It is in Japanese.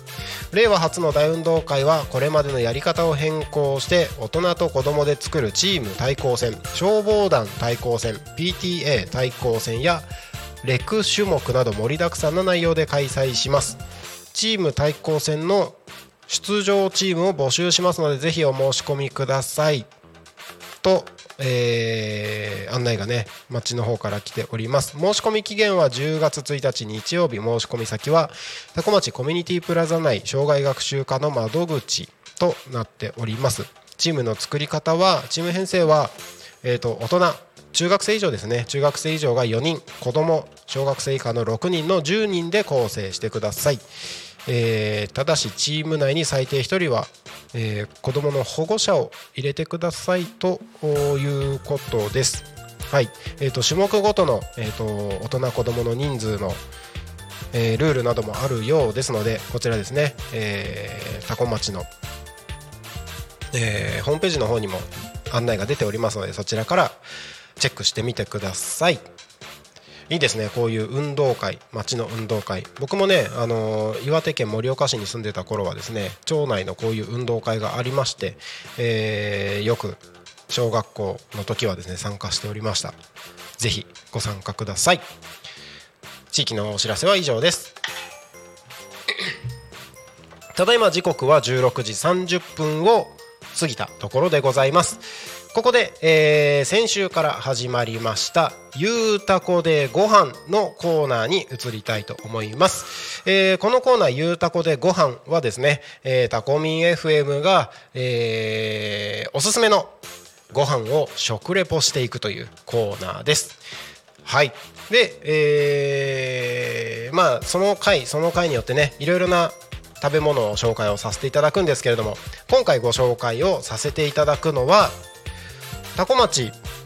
令和初の大運動会はこれまでのやり方を変更して大人と子どもで作るチーム対抗戦消防団対抗戦 PTA 対抗戦やレク種目など盛りだくさんな内容で開催しますチーム対抗戦の出場チームを募集しますのでぜひお申し込みくださいと、えー案内がね町の方から来ております申し込み期限は10月1日日曜日申し込み先はタコ町コミュニティプラザ内障害学習課の窓口となっておりますチームの作り方はチーム編成は、えー、と大人中学生以上ですね中学生以上が4人子供小学生以下の6人の10人で構成してください、えーただしチーム内に最低1人は、えー子供の保護者を入れてくださいということですはい、えー、と種目ごとの、えー、と大人子供の人数のえールールなどもあるようですのでこちらですね、えー、タコ町の、えーホームページの方にも案内が出ておりますのでそちらからチェックしてみてくださいいいですねこういう運動会町の運動会僕もね、あのー岩手県盛岡市に住んでた頃はですね町内のこういう運動会がありまして、えーよく小学校の時はですね参加しておりましたぜひご参加ください地域のお知らせは以上ですただいま時刻は16時30分を過ぎたところでございますここで、えー先週から始まりました「ゆうたこでご飯のコーナーに移りたいと思います、えーこのコーナー「ゆうたこでご飯はですね、えータコミン FM が、えーおすすめのご飯を食レポしていくというコーナーですはいで、えーまあその回その回によってねいろいろな食べ物を紹介をさせていただくんですけれども今回ご紹介をさせていただくのは多古町、